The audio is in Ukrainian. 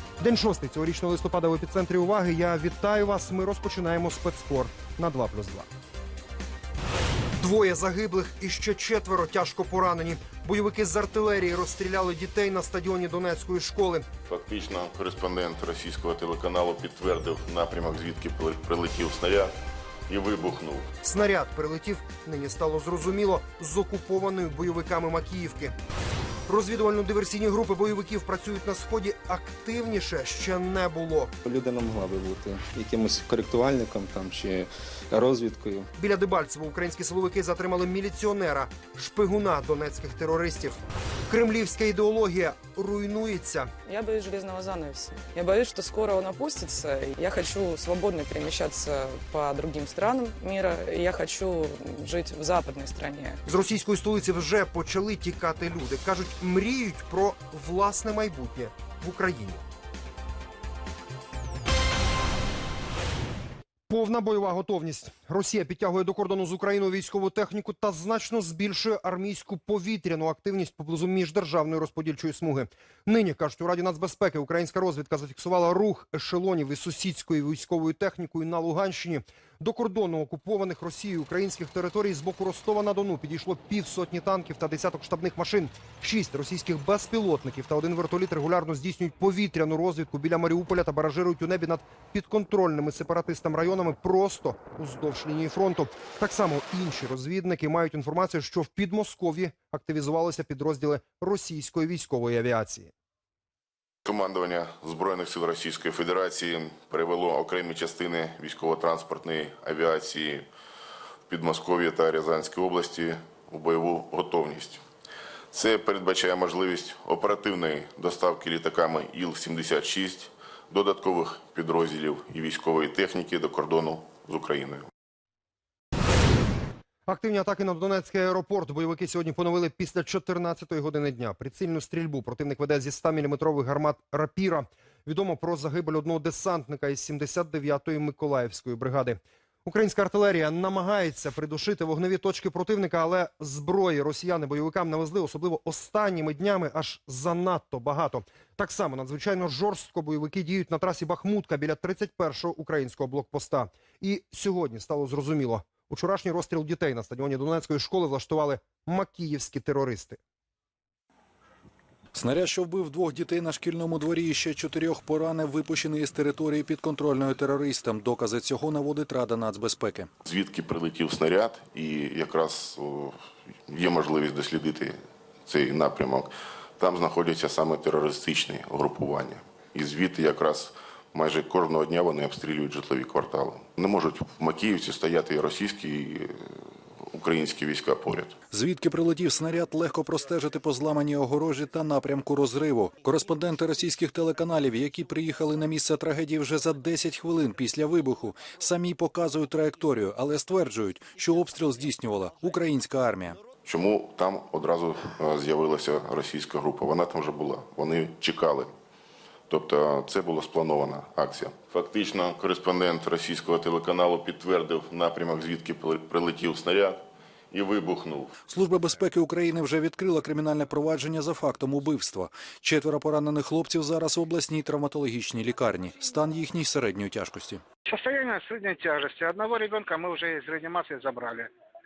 День шостий цьогорічного листопада в епіцентрі уваги. Я вітаю вас. Ми розпочинаємо спецспор на 2 плюс 2. Двоє загиблих і ще четверо тяжко поранені. Бойовики з артилерії розстріляли дітей на стадіоні Донецької школи. Фактично, кореспондент російського телеканалу підтвердив напрямок, звідки при- прилетів снаряд і вибухнув. Снаряд прилетів, нині стало зрозуміло, з окупованої бойовиками Макіївки. Розвідувально-диверсійні групи бойовиків працюють на сході активніше ще не було. Людина могла би бути якимось коректувальником там чи розвідкою. Біля Дебальцево українські силовики затримали міліціонера, шпигуна донецьких терористів. Кремлівська ідеологія руйнується. Я боюсь железного занавеса. Я боюсь, что скоро он опустится. Я хочу свободно перемещаться по другим странам мира. Я хочу жить в западной стране. З російської столиці вже почали тікати люди. кажуть, мріють про власне майбутнє в Україні. Повна бойова готовність. Росія підтягує до кордону з Україною військову техніку та значно збільшує армійську повітряну активність поблизу міждержавної розподільчої смуги. Нині кажуть у Раді нацбезпеки, українська розвідка зафіксувала рух ешелонів із сусідською військовою технікою на Луганщині. До кордону окупованих Росією українських територій з боку Ростова на Дону підійшло півсотні танків та десяток штабних машин. Шість російських безпілотників та один вертоліт регулярно здійснюють повітряну розвідку біля Маріуполя та баражирують у небі над підконтрольними сепаратистам районами просто уздовж лінії фронту. Так само інші розвідники мають інформацію, що в Підмосков'ї активізувалися підрозділи російської військової авіації. Командування Збройних сил Російської Федерації перевело окремі частини військово-транспортної авіації в Підмосков'я та Рязанській області у бойову готовність. Це передбачає можливість оперативної доставки літаками Іл-76, додаткових підрозділів і військової техніки до кордону з Україною. Активні атаки на Донецький аеропорт бойовики сьогодні поновили після 14-ї години дня. Прицільну стрільбу противник веде зі 100-мм гармат «Рапіра». Відомо про загибель одного десантника із 79-ї Миколаївської бригади. Українська артилерія намагається придушити вогневі точки противника, але зброї росіяни бойовикам навезли, особливо останніми днями, аж занадто багато. Так само надзвичайно жорстко бойовики діють на трасі Бахмутка біля 31-го українського блокпоста. І сьогодні стало зрозуміло, Учорашній розстріл дітей на стадіоні Донецької школи влаштували макіївські терористи. Снаряд, що вбив двох дітей на шкільному дворі і ще чотирьох поранив, випущений із території підконтрольної терористам. Докази цього наводить Рада нацбезпеки. Звідки прилетів снаряд, і якраз є можливість дослідити цей напрямок. Там знаходяться саме терористичні угрупування. І звідти якраз майже кожного дня вони обстрілюють житлові квартали. Не можуть в Макіївці стояти і російські і е, українські війська поряд. Звідки прилетів снаряд, легко простежити по зламаній огорожі та напрямку розриву. Кореспонденти російських телеканалів, які приїхали на місце трагедії вже за 10 хвилин після вибуху, самі показують траєкторію, але стверджують, що обстріл здійснювала українська армія. Чому там одразу е, з'явилася російська група? Вона там вже була. Вони чекали. Тобто це була спланована акція. Фактично, кореспондент російського телеканалу підтвердив напрямок, звідки прилетів снаряд і вибухнув. Служба безпеки України вже відкрила кримінальне провадження за фактом убивства. Четверо поранених хлопців зараз в обласній травматологічній лікарні. Стан їхній середньої тяжкості. Состояние средней тяжести. Одного ребенка мы уже из реанимации забрали.